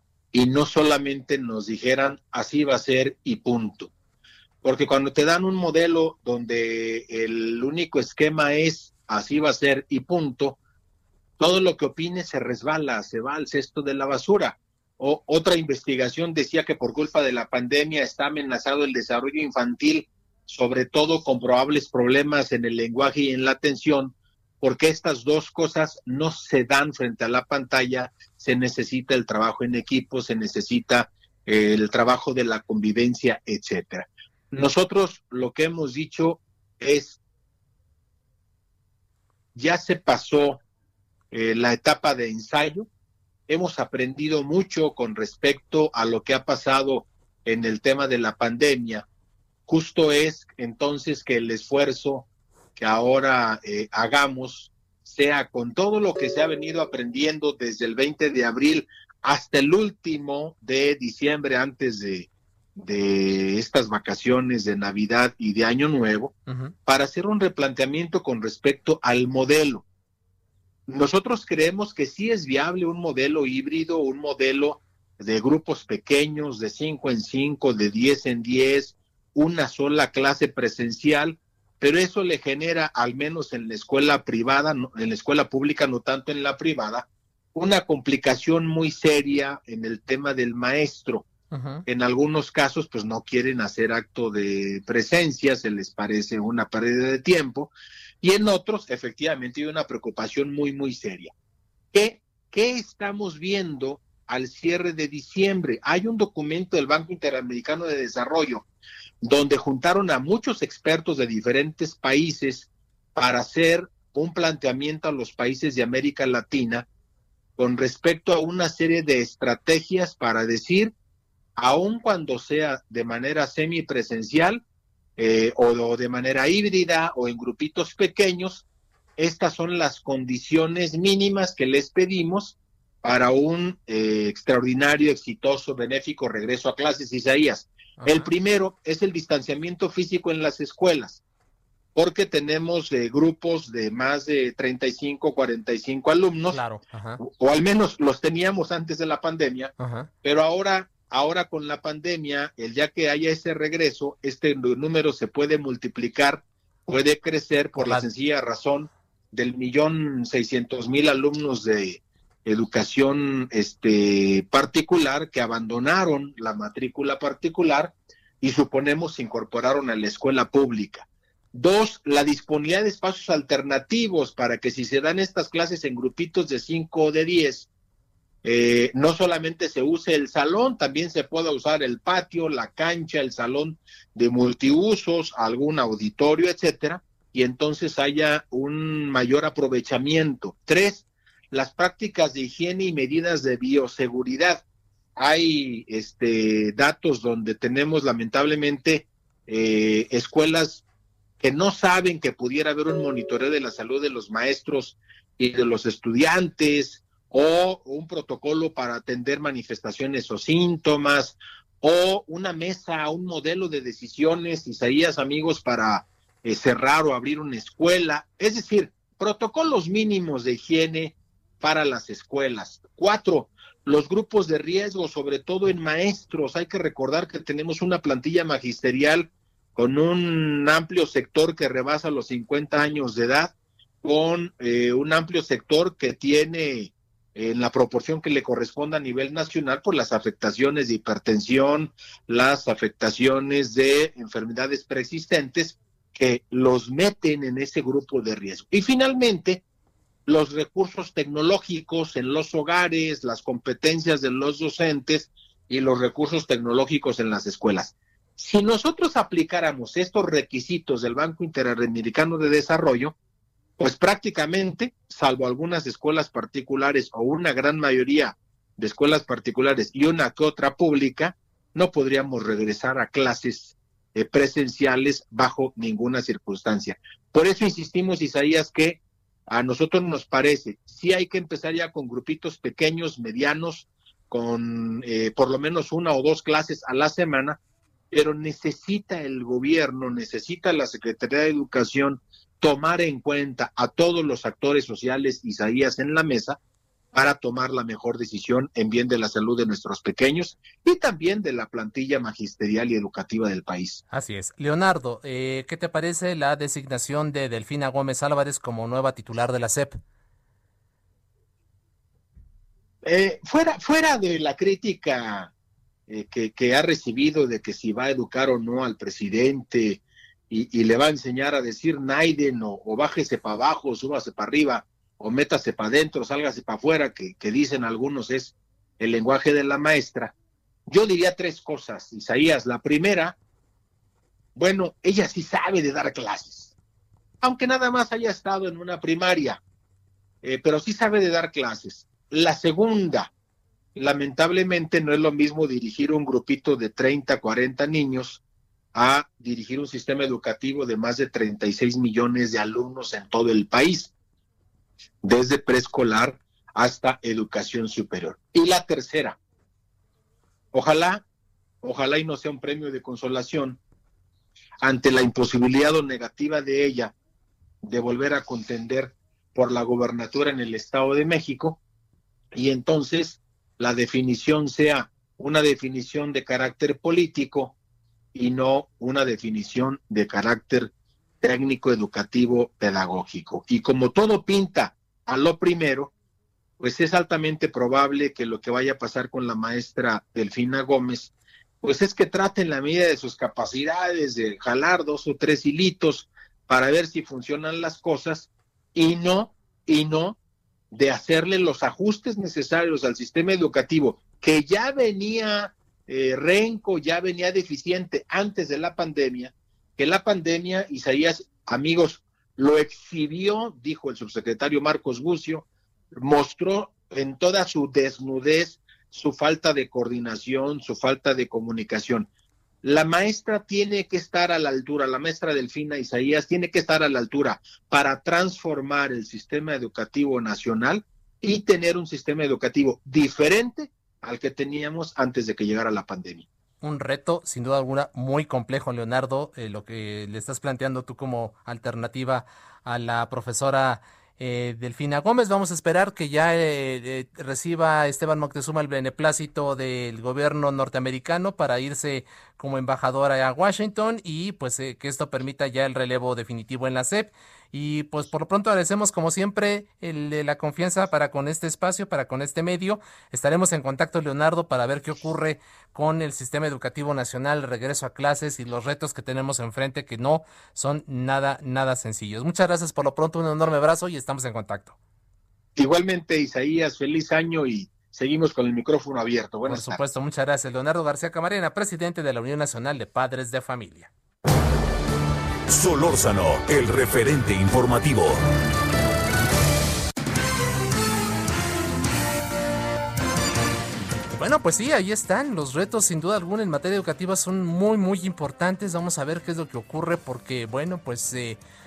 y no solamente nos dijeran así va a ser y punto. Porque cuando te dan un modelo donde el único esquema es así va a ser y punto, todo lo que opine se resbala, se va al cesto de la basura. O, otra investigación decía que por culpa de la pandemia está amenazado el desarrollo infantil, sobre todo con probables problemas en el lenguaje y en la atención, porque estas dos cosas no se dan frente a la pantalla, se necesita el trabajo en equipo, se necesita eh, el trabajo de la convivencia, etcétera. Nosotros lo que hemos dicho es ya se pasó eh, la etapa de ensayo. Hemos aprendido mucho con respecto a lo que ha pasado en el tema de la pandemia. Justo es entonces que el esfuerzo que ahora eh, hagamos sea con todo lo que se ha venido aprendiendo desde el 20 de abril hasta el último de diciembre antes de, de estas vacaciones de Navidad y de Año Nuevo, para hacer un replanteamiento con respecto al modelo. Nosotros creemos que sí es viable un modelo híbrido, un modelo de grupos pequeños, de 5 en 5, de 10 en 10, una sola clase presencial, pero eso le genera, al menos en la escuela privada, en la escuela pública, no tanto en la privada, una complicación muy seria en el tema del maestro. En algunos casos, pues no quieren hacer acto de presencia, se les parece una pérdida de tiempo, y en otros, efectivamente, hay una preocupación muy, muy seria. ¿Qué, ¿Qué estamos viendo al cierre de diciembre? Hay un documento del Banco Interamericano de Desarrollo donde juntaron a muchos expertos de diferentes países para hacer un planteamiento a los países de América Latina con respecto a una serie de estrategias para decir, aun cuando sea de manera semipresencial, eh, o, de manera híbrida o en grupitos pequeños, estas son las condiciones mínimas que les pedimos para un eh, extraordinario, exitoso, benéfico regreso a clases, Isaías. El primero es el distanciamiento físico en las escuelas, porque tenemos eh, grupos de más de 35, 45 alumnos, Claro. o al menos los teníamos antes de la pandemia, pero ahora, ahora con la pandemia, el día que haya ese regreso, este número se puede multiplicar, puede crecer por la sencilla razón del millón seiscientos mil alumnos de educación este particular que abandonaron la matrícula particular y suponemos se incorporaron a la escuela pública. Dos, la disponibilidad de espacios alternativos para que si se dan estas clases en grupitos de cinco o de diez, eh, no solamente se use el salón, también se pueda usar el patio, la cancha, el salón de multiusos, algún auditorio, etcétera, y entonces haya un mayor aprovechamiento. Tres, las prácticas de higiene y medidas de bioseguridad. Hay este datos donde tenemos lamentablemente eh, escuelas que no saben que pudiera haber un monitoreo de la salud de los maestros y de los estudiantes, o un protocolo para atender manifestaciones o síntomas, o una mesa, un modelo de decisiones, Isaías, amigos, para eh, cerrar o abrir una escuela. Es decir, protocolos mínimos de higiene para las escuelas. Cuatro, los grupos de riesgo, sobre todo en maestros. Hay que recordar que tenemos una plantilla magisterial con un amplio sector que rebasa los 50 años de edad, con eh, un amplio sector que tiene en la proporción que le corresponda a nivel nacional por las afectaciones de hipertensión, las afectaciones de enfermedades preexistentes que los meten en ese grupo de riesgo. Y finalmente, los recursos tecnológicos en los hogares, las competencias de los docentes y los recursos tecnológicos en las escuelas. Si nosotros aplicáramos estos requisitos del Banco Interamericano de Desarrollo, pues prácticamente, salvo algunas escuelas particulares o una gran mayoría de escuelas particulares y una que otra pública, no podríamos regresar a clases eh, presenciales bajo ninguna circunstancia. Por eso insistimos, Isaías, que a nosotros nos parece, sí hay que empezar ya con grupitos pequeños, medianos, con eh, por lo menos una o dos clases a la semana, pero necesita el gobierno, necesita la Secretaría de Educación tomar en cuenta a todos los actores sociales, Isaías, en la mesa, para tomar la mejor decisión en bien de la salud de nuestros pequeños y también de la plantilla magisterial y educativa del país. Así es. Leonardo, eh, ¿qué te parece la designación de Delfina Gómez Álvarez como nueva titular de la SEP? Eh, fuera, fuera de la crítica eh, que, que, ha recibido de que si va a educar o no al presidente y, le va a enseñar a decir Naiden o, o bájese para abajo, súbase para arriba o métase para adentro, sálgase para afuera, que, que dicen algunos es el lenguaje de la maestra. Yo diría tres cosas, Isaías. La primera, bueno, ella sí sabe de dar clases, aunque nada más haya estado en una primaria, eh, pero sí sabe de dar clases. La segunda, lamentablemente no es lo mismo dirigir un grupito de 30, 40 niños a dirigir un sistema educativo de más de 36 millones de alumnos en todo el país, desde preescolar hasta educación superior. Y la tercera, ojalá, ojalá y no sea un premio de consolación ante la imposibilidad o negativa de ella de volver a contender por la gobernatura en el Estado de México, y entonces la definición sea una definición de carácter político y no una definición de carácter técnico, educativo, pedagógico. Y como todo pinta a lo primero, pues es altamente probable que lo que vaya a pasar con la maestra Delfina Gómez, pues es que trate en la medida de sus capacidades de jalar dos o tres hilitos para ver si funcionan las cosas y no, y no de hacerle los ajustes necesarios al sistema educativo que ya venía eh, renco, ya venía deficiente antes de la pandemia, que la pandemia, Isaías, amigos, lo exhibió, dijo el subsecretario Marcos Bucio, mostró en toda su desnudez su falta de coordinación, su falta de comunicación. La maestra tiene que estar a la altura, la maestra Delfina Isaías tiene que estar a la altura para transformar el sistema educativo nacional y tener un sistema educativo diferente al que teníamos antes de que llegara la pandemia. un reto, sin duda alguna, muy complejo, Leonardo, eh, lo que le estás planteando tú como alternativa a la profesora eh, Delfina Gómez. Vamos a esperar que ya eh, reciba Esteban Moctezuma el beneplácito del gobierno norteamericano para irse como embajadora a Washington y pues que esto permita ya el relevo definitivo en la SEP. Y pues por lo pronto agradecemos como siempre el, la confianza para con este espacio, para con este medio. Estaremos en contacto, Leonardo, para ver qué ocurre con el sistema educativo nacional, el regreso a clases y los retos que tenemos enfrente que no son nada, nada sencillos. Muchas gracias por lo pronto, un enorme abrazo y estamos en contacto. Igualmente, Isaías, feliz año y seguimos con el micrófono abierto. Por supuesto, muchas gracias. Leonardo García Camarena, presidente de la Unión Nacional de Padres de Familia. Solórzano, el referente informativo. Bueno, pues sí, ahí están. Los retos, sin duda alguna, en materia educativa son muy, muy importantes. Vamos a ver qué es lo que ocurre, porque, bueno, pues eh,